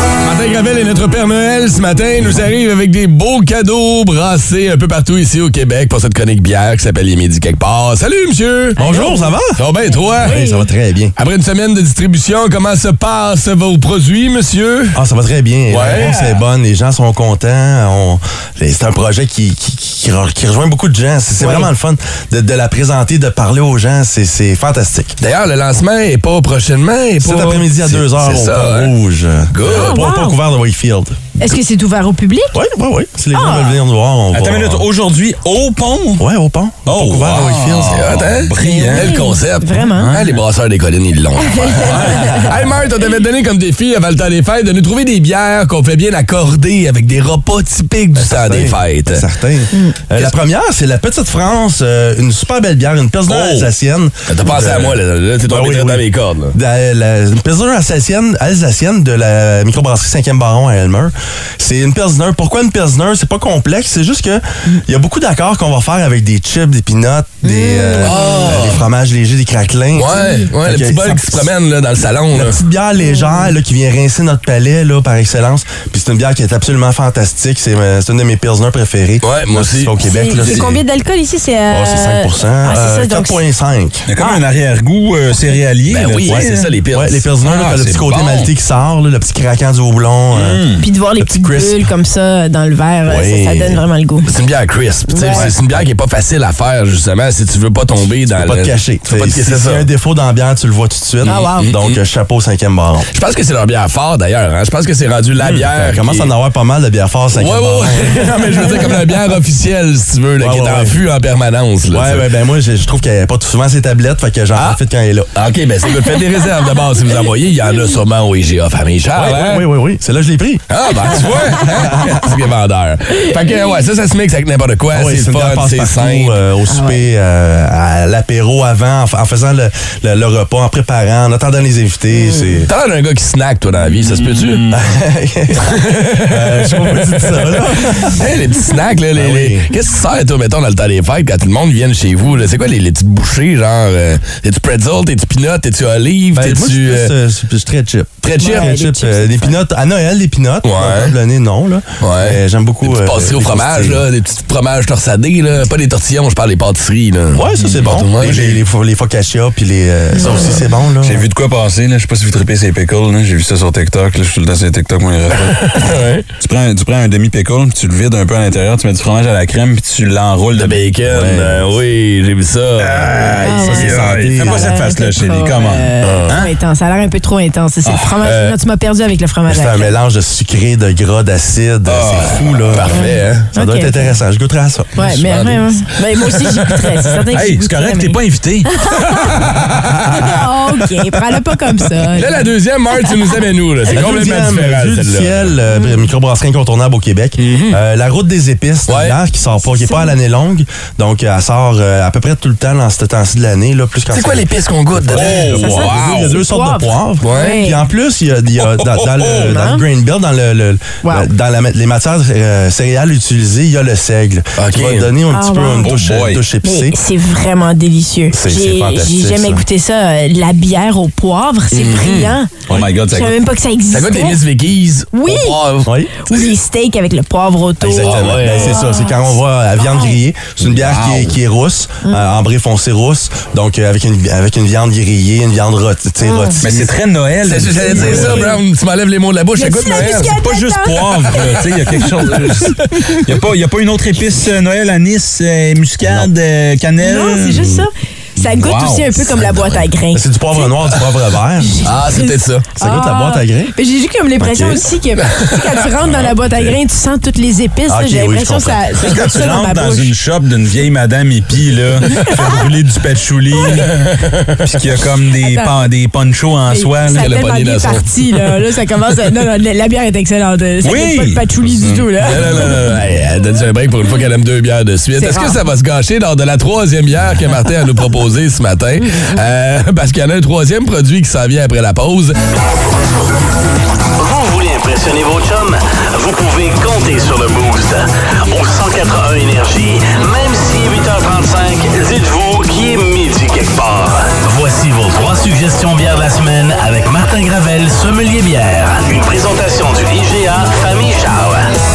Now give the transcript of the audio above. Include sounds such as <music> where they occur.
Martin Gravel et notre Père Noël ce matin nous arrive avec des beaux cadeaux brassés un peu partout ici au Québec pour cette chronique bière qui s'appelle Les Midi quelque part. Salut, monsieur! Bonjour, ça va? Ça va bien, toi? très bien. Après une semaine de distribution, comment se passent vos produits, monsieur? Ah, ça va très bien. Ouais. La réponse est bonne. Les gens sont contents. On- C'est un projet qui, qui, qui re- qui rejoint beaucoup de gens. C'est c'est vraiment le fun de, de la présenter, de parler aux gens. C'est- C'est fantastique. D'ailleurs, le lancement est pas prochainement. est Cet pas- après-midi à C'est- 2h c'est au ça, Pont hein? Rouge. Good. Euh, Pour Wow. le pont couvert de Wakefield. Est-ce que c'est ouvert au public? Oui, oui, oui. Si les gens veulent venir nous voir, on va. Attends une minute, aujourd'hui, au pont? Ouais, au pont. Oh, pont couvert de wow. Wakefield. C'est hot, hein? Brillant. Bel concept. Vraiment. Hein, les brasseurs des collines, ils <laughs> l'ont. hey, Marthe, on t'avait donné comme défi avant le temps des fêtes de nous trouver des bières qu'on fait bien accorder avec des repas typiques du temps des fêtes. Ben, Certain. Euh, la première, c'est la Petite France, euh, une super belle bière, une pilsner Oh. alsacienne. T'as pensé à Euh, moi, là. là, T'es Ben tombé oui, direct dans oui. mes cordes, là. De la, la- une pilsner alsacienne, alsacienne de la microbrasserie 5e Baron à Elmer. C'est une pilsner. Pourquoi une pilsner? C'est pas complexe. C'est juste que il y a beaucoup d'accords qu'on va faire avec des chips, des peanuts, des, euh, euh, des fromages légers, des craquelins. Mmh. Ah! Ouais, Fait ouais, le que petit bol ça- qui se promène là, dans le salon. la là. petite bière légère là, qui vient rincer notre palais là, par excellence. Puis c'est une bière qui est absolument fantastique. C'est euh, c'est une de mes pilsners préférées. Ouais, moi aussi. Au Québec, Eh ben, là, C'est combien d'alcool ici? C'est euh, Ah, c'est 5 Ah, c'est ça, euh, donc 4,5 Il y a comme un arrière-goût euh, céréalier. Ben là, oui, ouais. c'est ça, les pires. Ouais, les pilsners, là, Ah, t'as le c'est petit côté bon. maltais qui sort, là, le petit craquant du houblon. euh, Puis de voir les Le petit petites crisp. bulles comme ça euh, dans le verre, Oui. ça, ça donne vraiment le goût. C'est une bière crisp. tu sais, C'est c'est une bière qui est pas facile à faire, justement, si tu veux pas tomber dans faut pas le- te cacher. Tu veux pas te C'est- cacher Si ça. Mm, c'est un défaut dans la bière, tu le vois tout de suite. Ah, wow. Donc, euh, chapeau cinquième baron. Je pense que c'est leur bière fort, d'ailleurs. hein. Je pense que c'est rendu la bière. Hmm. Ben, Ça commence qui- à en avoir pas mal de bières fortes Ouais, cinquième ouais, baron. ouais. <laughs> Non, mais je veux dire, comme la bière officielle, si tu veux, là, Ouais, qui est ouais, en ouais. fût en permanence. là, tu <laughs> Ouais, sais. ouais, ben moi, je je trouve qu'elle a pas tout souvent ses tablettes, fait que j'en Ah. profite quand elle est là. OK, ben, si vous faites des réserves d'abord, si vous envoyez, il y en a sûrement au IGA Famille Charles. hein? Oui, oui, oui. C'est là que je l'ai pris. Ah, ben, tu vois, hein? c'est des vendeurs. Fait que, ouais, ça, ça se mixe avec n'importe quoi. Ah oui, c'est une fun, grande passe c'est partout, simple. euh, au souper, euh, à l'apéro avant, en, fa- en faisant le, le- le repas, en préparant, en attendant les invités. <laughs> C'est. T'as l'air d'un gars qui snack, toi, dans la vie, ça se peut-tu? Mm. <laughs> Euh, je sais pas pourquoi tu dis ça, là. Hey, Hein, les petits snacks, là, les, Ben oui. les- qu'est-ce que ça sert, toi, mettons, dans le temps des fêtes, quand tout le monde vient chez vous? là? C'est quoi les, les petites bouchées, genre, euh, t'es-tu pretzel, t'es-tu peanut, t'es-tu olive, <laughs> Ben, moi, je t'es-tu... suis plus, euh, euh, je suis- je suis très chip. Très chip? Ouais, Ouais, Très chip. euh, des pinottes. À Noël, des pinottes. Ouais. L'année, non, là. Ouais. Mais J'aime beaucoup. des petits euh, pâtisseries au les fromage, croustilles. là, des petits fromages torsadés, là. Pas des tortillons, je parle des pâtisseries, là. Ouais, ça, c'est bon. Ouais, Et j'ai- Les, les, fo- les focaccia, puis les. euh, ça aussi, c'est bon, là. J'ai vu de quoi passer, là. Je sais pas si vous tripez ces pickles, là. J'ai vu ça sur TikTok, là. Je suis tout le temps sur TikTok, moi, les <laughs> restos. tu, prends, tu prends un demi-pickle, puis tu le vides un peu à l'intérieur, tu mets du fromage à la crème, puis tu l'enroules de Le bacon, euh, oui, j'ai vu ça. Ah, ça, c'est santé. Fais pas cette face-là, chez chérie. Comment? Ah. intense. Ça a l'air un peu trop intense. C'est le fromage. euh, Non, tu m'as perdu avec le fromage. C'est à la un crème. mélange de sucré, de gras, d'acide. c'est fou, là. Ah, Parfait, hein? Ça doit Ok, être ok. intéressant. Je goûterai à ça. Ouais, mais super ouais, ouais. Ben, moi aussi, j'y goûterais. C'est certain que j'y Hey, c'est goûterais, correct, mais- t'es <laughs> pas invité. Ah, OK, prends-le pas comme <laughs> ça. Là, la deuxième, Marc, tu nous amènes où, là? C'est La complètement deuxième, différent, Vue du celle-là. Mm-hmm. ciel, euh, Mm. microbrasserie incontournable au Québec. Euh, la route des épices, Ouais. la bière qui sort pas, qui est pas à l'année longue. Donc, euh, elle sort euh, à peu près tout le temps dans ce temps-ci de l'année. là, plus quand C'est quoi l'épice qu'on goûte? dedans? Oh, sent wow. Il y a deux du sortes de poivre. poivres. Ouais. Puis en plus, il y a, il y a dans, dans le, dans le Hein? grain bill, dans, le, le- Wow. la- dans la- les matières euh, céréales utilisées, il y a le seigle. Ok. Qui va donner un Ah, petit peu wow. une Oh touche, boy. une touche Mais épicée. c'est vraiment délicieux. C'est- c'est J'ai fantastique, j'ai jamais ça. Mm-hmm. goûté ça. Euh, La bière au poivre, c'est brillant. Oh my God, Je ça savais goûte. même pas que ça existait. Ça goûte les Miss Vickies. Oui. au poivre. Oui. Ou les steaks avec le poivre autour. Exactement. Ah ouais. Ben, c'est ça. C'est quand on voit la viande grillée. C'est une bière qui, est, qui est rousse, euh, ambrée foncée rousse. Donc, euh, avec, une, avec une viande grillée, une viande rôti- tu sais, rôtie. Mais c'est très Noël. C'est juste, j'allais dire ça, Brown. Tu m'enlèves les mots de la bouche. Ça Y a-tu goûte la Noël. biscuit? C'est pas juste poivre, là, tu sais, il y a quelque chose. Il n'y a, pas une autre épice euh, Noël, anis, euh, muscade, euh, cannelle. Non, c'est juste ça. Ça goûte Wow. aussi un peu comme la boîte à grains. C'est du poivre noir, du poivre vert. Ah, c'est peut-être ça. Ça goûte la boîte à grains. Mais J'ai eu comme l'impression Ok. aussi que tu sais, quand tu rentres dans la boîte à grains, tu sens toutes les épices. là. Ok, J'ai oui, je l'impression que ça, comprends. ça Quand goûte tu ça dans ma rentres dans bouche. une shop d'une vieille madame <laughs> hippie, là, qui fait brûler du patchouli, puis qu'il y a comme des, Attends. pan- des ponchos en soie. ça là. a qu'elle a tellement pogné bien la sauce. parti, là. Là, ça commence à... Non, non, la la bière est excellente. Ça goûte Oui. pas de patchouli du tout, là. Non, non, non, non, non. Hey, elle donne un break pour une fois qu'elle aime deux bières de suite. C'est Est-ce que rare. ça va se gâcher lors de la troisième bière que Martin a nous proposée ce matin? <laughs> Euh, parce qu'il y en a un troisième produit qui s'en vient après la pause. Vous voulez impressionner vos chums? Vous pouvez compter sur le boost. Au 181 Énergie, même si 8h35, dites-vous qu'il est midi quelque part. Voici vos trois suggestions bières de la semaine avec Martin Gravel, sommelier bière. Une présentation du IGA Famille Charles.